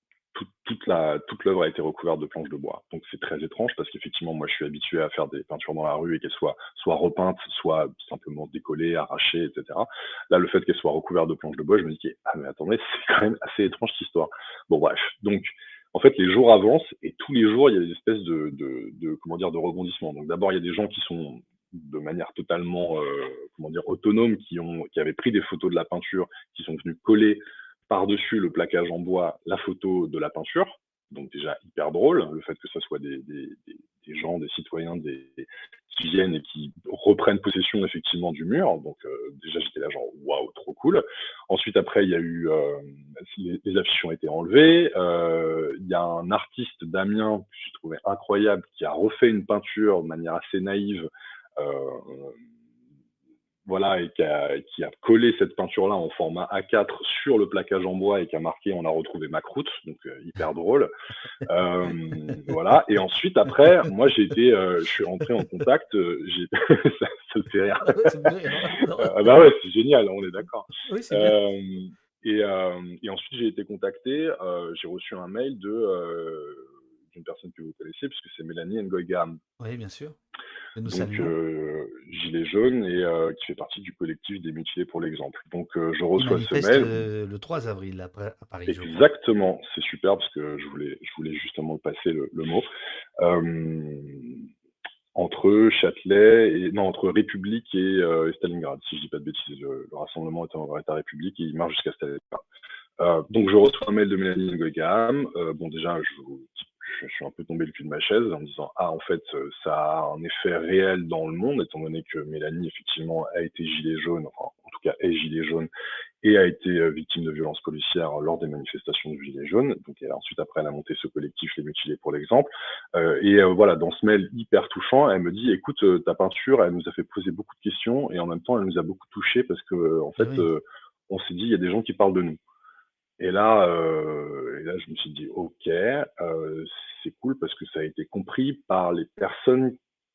Toute, l'œuvre a été recouverte de planches de bois. Donc c'est très étrange parce qu'effectivement moi je suis habitué à faire des peintures dans la rue et qu'elles soient soit repeintes, soit simplement décollées, arrachées, etc. Là le fait qu'elles soient recouvertes de planches de bois, je me dis ah mais attendez c'est quand même assez étrange cette histoire. Bon bref donc en fait, les jours avancent et tous les jours, il y a des espèces de, de comment dire, de rebondissements. Donc, d'abord, il y a des gens qui sont de manière totalement euh, comment dire autonome qui ont qui avaient pris des photos de la peinture qui sont venus coller par-dessus le plaquage en bois la photo de la peinture. Donc déjà hyper drôle le fait que ce soit des, des, des, gens des citoyens des qui viennent et qui reprennent possession effectivement du mur. Donc euh, déjà j'étais là genre waouh trop cool. Ensuite après il y a eu euh, les, les, affiches ont été enlevées. Il y a un artiste Damien que j'ai trouvé incroyable qui a refait une peinture de manière assez naïve euh, voilà, et qui a, qui a, collé cette peinture-là en format A4 sur le plaquage en bois et qui a marqué on a retrouvé ma croûte, donc euh, hyper drôle. Euh, voilà. Et ensuite, après, moi j'ai été, euh, je suis rentré en contact, euh, ça, ça fait rire. ah bah ouais, c'est génial, on est d'accord. Oui, et, et, ensuite j'ai été contacté, j'ai reçu un mail de d'une personne que vous connaissez, puisque c'est Mélanie Ngoigam. Oui, bien sûr. Donc, euh, Gilet jaune et euh, qui fait partie du collectif des mutilés pour l'exemple. Donc, euh, je reçois ce mail. le 3 avril à Paris. Exactement, c'est super parce que je voulais, je voulais justement passer le, mot. entre Châtelet et non entre République et, Stalingrad, si je dis pas de bêtises, le, rassemblement est en à République et il marche jusqu'à Stalingrad. donc je reçois un mail de Mélanie Ngoigam. bon déjà, je vous je, suis un peu tombé le cul de ma chaise en me disant ah en fait euh, ça a un effet réel dans le monde étant donné que Mélanie effectivement a été gilet jaune enfin en tout cas est gilet jaune et a été euh, victime de violences policières lors des manifestations du gilet jaune. Donc elle, ensuite après elle a monté ce collectif les mutilés pour l'exemple. Euh, et voilà dans ce mail hyper touchant elle me dit écoute ta peinture elle nous a fait poser beaucoup de questions et en même temps elle nous a beaucoup touché parce que en fait on s'est dit il y a des gens qui parlent de nous et là, euh, et là, je me suis dit, ok, euh, c'est cool parce que ça a été compris par les personnes,